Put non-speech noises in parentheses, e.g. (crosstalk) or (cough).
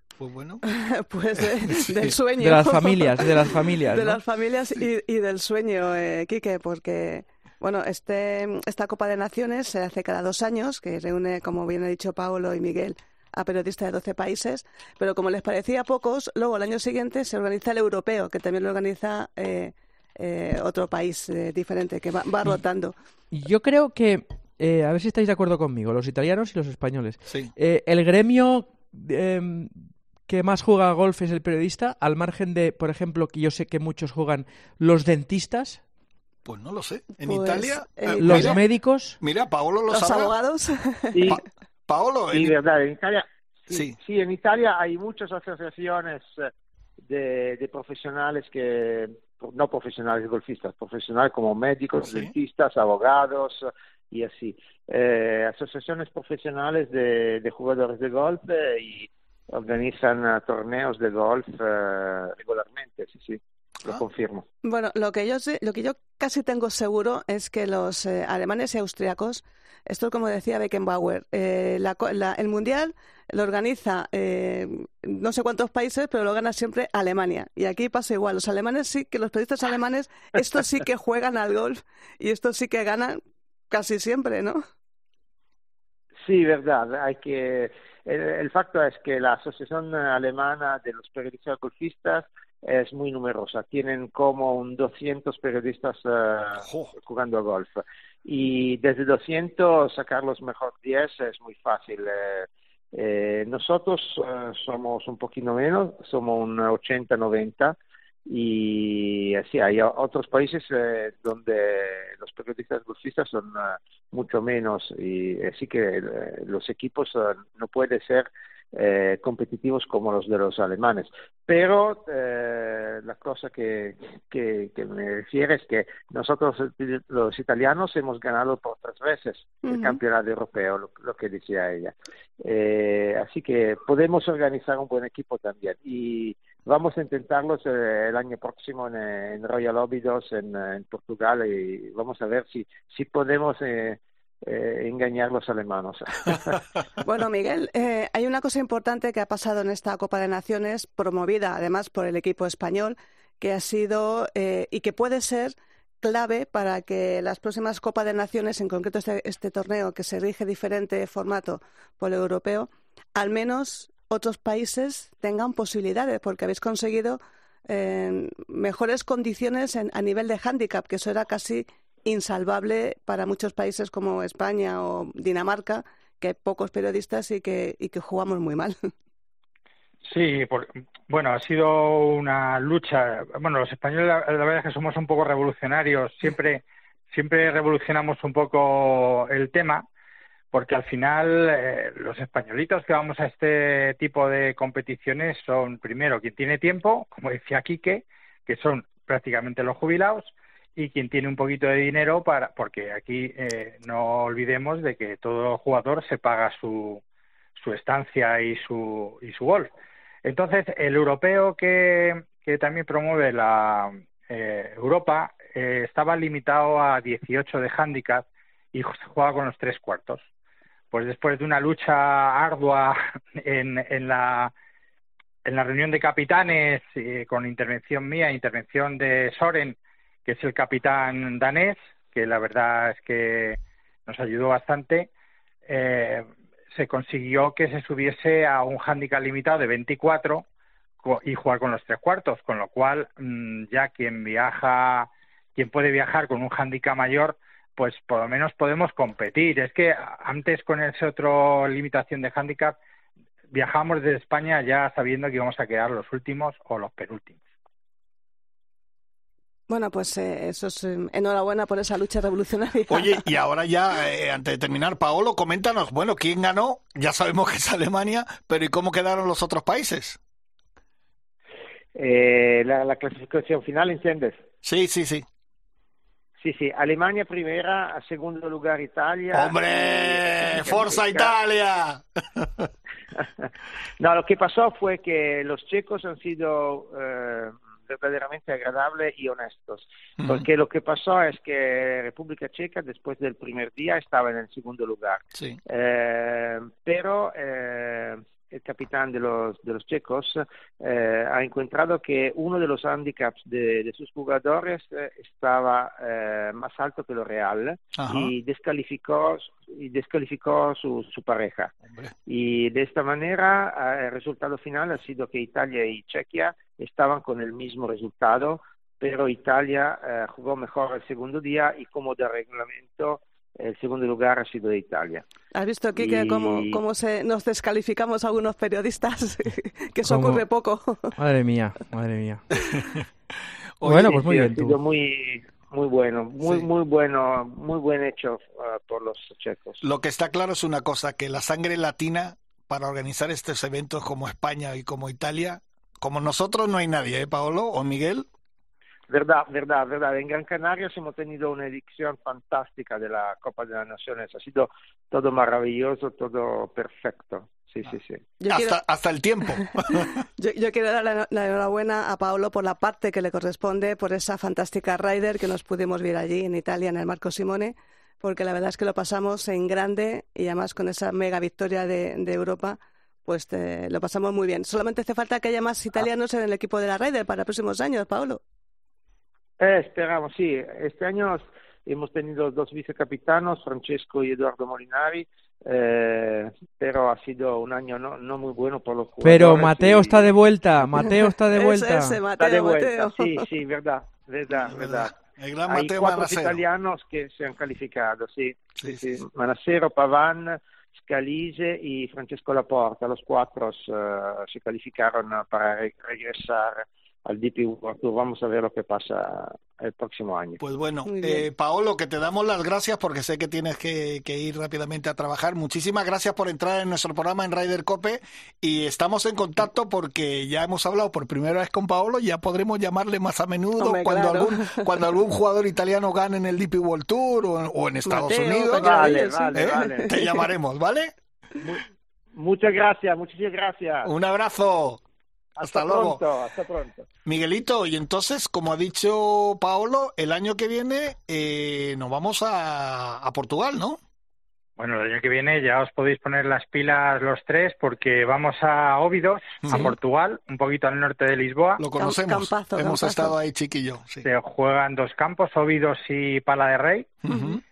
Pues bueno. (laughs) pues (laughs) de- del sueño. De las familias, de las familias, De ¿no? las familias y, y del sueño, eh, Quique, porque bueno, este, esta Copa de Naciones se hace cada dos años, que reúne, como bien ha dicho Paolo y Miguel, a periodistas de 12 países, pero como les parecía pocos, luego el año siguiente se organiza el europeo, que también lo organiza eh, eh, otro país eh, diferente, que va, va rotando. Yo creo que, eh, a ver si estáis de acuerdo conmigo, los italianos y los españoles. Sí. Eh, el gremio eh, que más juega golf es el periodista, al margen de, por ejemplo, que yo sé que muchos juegan los dentistas, Pues no lo sé. En Pues, Italia... eh, los mira, médicos. mira, Paolo lo Los sabrá. abogados, Sí, Pa- Paolo, sí, en- verdad. En Italia, sí, Sí. sí, en Italia hay muchas asociaciones eh, de, de profesionales que, no profesionales golfistas, profesionales como médicos, Sí. dentistas, abogados y así. Eh, asociaciones profesionales de, de jugadores de golf eh, y organizan torneos de golf eh, regularmente, sí, sí, lo Ah. confirmo. Bueno, lo que yo sé, lo que yo casi tengo seguro es que los eh, alemanes y austriacos, esto es como decía Beckenbauer, eh, la la- el mundial lo organiza eh, no sé cuántos países, pero lo gana siempre Alemania. Y aquí pasa igual. Los alemanes sí que los periodistas alemanes, estos sí que juegan al golf y estos sí que ganan casi siempre, ¿no? Sí, verdad. Hay que el, el facto es que la Asociación Alemana de los Periodistas Golfistas es muy numerosa. Tienen como un 200 periodistas eh, Jo. jugando a golf. Y desde 200 sacar los mejor 10 es muy fácil. Eh, eh, nosotros eh, somos un poquito menos, somos un 80-90 y así hay o- otros países eh, donde los periodistas golfistas son eh, mucho menos y así que eh, los equipos eh, no pueden ser eh, competitivos como los de los alemanes. Pero eh, la cosa que, que, que me refiere es que nosotros los italianos hemos ganado por tres veces el campeonato europeo, lo, lo que decía ella. Eh, así que podemos organizar un buen equipo también y vamos a intentarlos eh, el año próximo en, en Royal Óbidos en, en Portugal y vamos a ver si, si podemos eh, eh, engañar los alemanes. (laughs) bueno, Miguel, eh, hay una cosa importante que ha pasado en esta Copa de Naciones, promovida además por el equipo español, que ha sido eh, y que puede ser clave para que las próximas Copas de Naciones, en concreto este, este, torneo que se rige diferente formato por el europeo, al menos otros países tengan posibilidades, porque habéis conseguido mejores condiciones a nivel de hándicap, que eso era casi insalvable para muchos países como España o Dinamarca, que hay pocos periodistas y que, jugamos muy mal. (laughs) Sí, bueno, ha sido una lucha. Bueno, los españoles, la, verdad es que somos un poco revolucionarios. Siempre, siempre revolucionamos un poco el tema, porque al final eh, los españolitos que vamos a este tipo de competiciones son, primero, quien tiene tiempo, como decía Quique, que son prácticamente los jubilados, y quien tiene un poquito de dinero para porque aquí eh, no olvidemos de que todo jugador se paga su, su estancia y su y su golf entonces el europeo que, que también promueve la eh, Europa eh, estaba limitado a 18 de handicap y juega con los tres cuartos. Pues después de una lucha ardua (laughs) en, en la en la reunión de capitanes con intervención mía intervención de Soren que es el capitán danés, que la verdad es que nos ayudó bastante, eh, se consiguió que se subiese a un handicap limitado de 24 y jugar con los tres cuartos, con lo cual mm, ya quien viaja, quien puede viajar con un handicap mayor, pues por lo menos podemos competir. Es que antes con esa otra limitación de handicap viajamos desde España ya sabiendo que íbamos a quedar los últimos o los penúltimos. Bueno, pues eh, eso es eh, enhorabuena por esa lucha revolucionaria. Oye, (laughs) y ahora ya, eh, antes de terminar, Paolo, coméntanos, bueno, ¿quién ganó? Ya sabemos que es Alemania, pero ¿y cómo quedaron los otros países? la, clasificación final, ¿entiendes? Sí, sí, sí. Sí, sí, Alemania primera, a segundo lugar Italia. ¡Hombre! ¡Forza Italia! (laughs) no, lo que pasó fue que los checos han sido verdaderamente agradables y honestos. Porque lo que pasó es que República Checa después del primer día estaba en el segundo lugar. Eh, pero eh, el capitán de los, de los checos eh, ha encontrado que uno de los handicaps de, sus jugadores estaba más alto que lo real y descalificó y descalificó su, su pareja. Y de esta manera el resultado final ha sido que Italia y Chequia estaban con el mismo resultado, pero Italia eh, jugó mejor el segundo día y como de reglamento el segundo lugar ha sido de Italia. ¿Has visto, Kike, cómo, cómo se, nos descalificamos algunos periodistas? (laughs) que eso ocurre poco. madre mía, madre mía. (laughs) bueno, pues muy bien. Ha sido muy, muy bueno, muy, muy bueno, muy buen hecho uh, por los checos. Lo que está claro es una cosa, que la sangre latina para organizar estos eventos como España y como Italia como nosotros no hay nadie, ¿eh, Paolo o Miguel? Verdad, verdad, verdad. En Gran Canaria hemos tenido una edición fantástica de la Copa de las Naciones. Ha sido todo maravilloso, todo perfecto. Sí, sí, sí. hasta, hasta, el tiempo. (laughs) yo, quiero dar la, enhorabuena a Paolo por la parte que le corresponde, por esa fantástica rider que nos pudimos ver allí en Italia, en el Marco Simone, porque la verdad es que lo pasamos en grande y además con esa mega victoria de Europa pues lo pasamos muy bien. Solamente hace falta que haya más italianos en el equipo de la Ryder para próximos años, Paolo. Eh, esperamos, sí. Este año hemos tenido dos vicecapitanos, Francesco y Eduardo Molinari, eh, pero ha sido un año no, no muy bueno por los jugadores. Pero Mateo está de vuelta, (laughs) Mateo está de vuelta. Mateo, está de vuelta, sí, sí, verdad, verdad, verdad. El gran Hay cuatro italianos que se han calificado, sí, sí, sí. sí. Manacero, Pavan, Scalise y Francesco Laporta, los cuatro uh, se calificaron para re regresar al DP World Tour. Vamos a ver lo que pasa el próximo año. Pues bueno, eh, Paolo, que te damos las gracias porque sé que tienes que, ir rápidamente a trabajar. Muchísimas gracias por entrar en nuestro programa en Ryder Cope y estamos en contacto porque ya hemos hablado por primera vez con Paolo y ya podremos llamarle más a menudo cuando, algún, (laughs) cuando algún jugador italiano gane en el DP World Tour o, en Estados Unidos. Vale, vale, vale. Te llamaremos, ¿vale? muchas gracias, muchísimas gracias. Un abrazo. Hasta, luego. Pronto, hasta pronto. Miguelito, y entonces, como ha dicho Paolo, el año que viene eh, nos vamos a, a Portugal, ¿no? Bueno, el año que viene ya os podéis poner las pilas los tres porque vamos a Óbidos, a. Portugal, un poquito al norte de Lisboa. Lo conocemos. campazo, Hemos campazo. estado ahí, chiquillo. Sí. Se juegan dos campos, Óbidos y Pala de Rey.